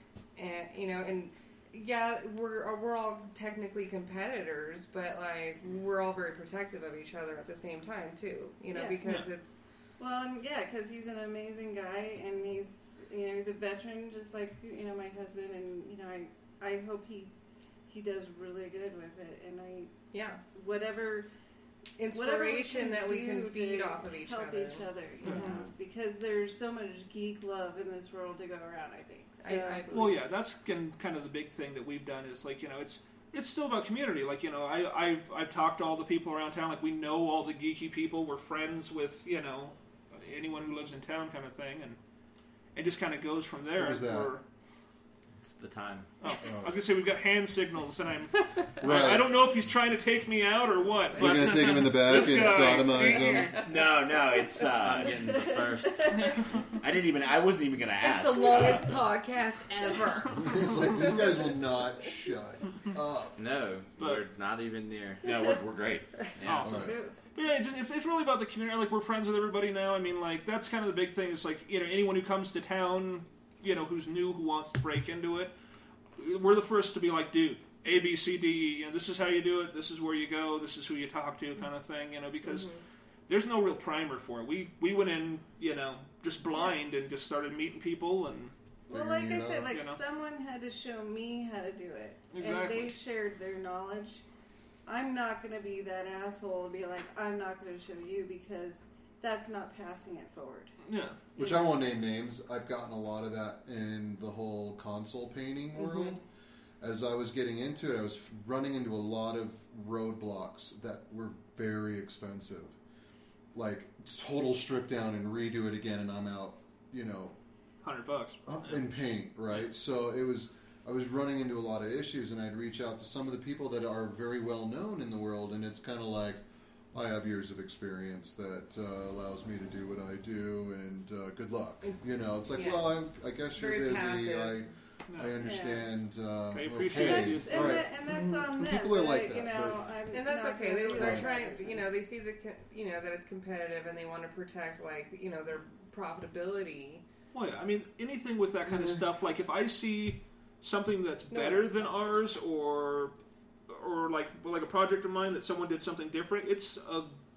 and you know, and yeah, we're uh, we're all technically competitors, but like we're all very protective of each other at the same time too. You know, Yeah. because it's Well, and yeah, because he's an amazing guy, and he's you know he's a veteran, just like you know my husband, and you know I I hope he he does really good with it, and I yeah, whatever whatever inspiration that we do can feed to off of each help other. each other, you know, because there's so much geek love in this world to go around. I think. So, I, I Well, believe. yeah, that's kin- kind of the big thing that we've done is like you know it's it's still about community. Like you know, I, I've I've talked to all the people around town. Like we know all the geeky people. We're friends with you know anyone who lives in town, kind of thing, and it just kind of goes from there. What was that? We're- It's the time. oh, I Oh. was gonna say we've got hand signals, and I'm Right. I, I don't know if he's trying to take me out or what. You're but- going to take him in the back and This guy. sodomize him. No, no, it's. I'm Uh, getting the first. I didn't even. I wasn't even going to ask. It's the longest podcast ever. it's like, these guys will not shut up. No, But- we're not even near. no, we're, we're great. Yeah. Awesome. Alright. But yeah, it just, it's, it's really about the community. Like we're friends with everybody now. I mean, like that's kind of the big thing. Is like you know anyone who comes to town, you know who's new, who wants to break into it, we're the first to be like, dude, A B C D E. You know, this is how you do it. This is where you go. This is who you talk to, kind of thing. You know, because Mm-hmm. there's no real primer for it. We we went in, you know, just blind and just started meeting people and Well, Figuring like I it said, out. like You know? someone had to show me how to do it, and Exactly. they shared their knowledge. I'm not going to be that asshole and be like, I'm not going to show you because that's not passing it forward. yeah, Which I won't name names. I've gotten a lot of that in the whole console painting world. As I was getting into it, I was running into a lot of roadblocks that were very expensive. Like total strip down and redo it again, and I'm out. You know, hundred bucks. up in paint, right? So it was I was running into a lot of issues, and I'd reach out to some of the people that are very well known in the world, and it's kind of like I have years of experience that uh, allows me to do what I do, and uh, good luck. You know, it's like, Mm. Yeah. well, I'm, I guess you're Very busy. passive. Yeah. I I understand. Uh, I appreciate okay. you. That's, and, Right. that, and that's on them. Mm, People are like but, You that, know, but- I'm And that's not okay. gonna They, be they're that trying, person. you know, they see the, co- you know, that it's competitive and they want to protect, like, you know, their profitability. Well, Oh, yeah, I mean, anything with that kind of stuff. Like, if I see something that's No, better that's than not. ours, or or like like a project of mine that someone did something different, it's a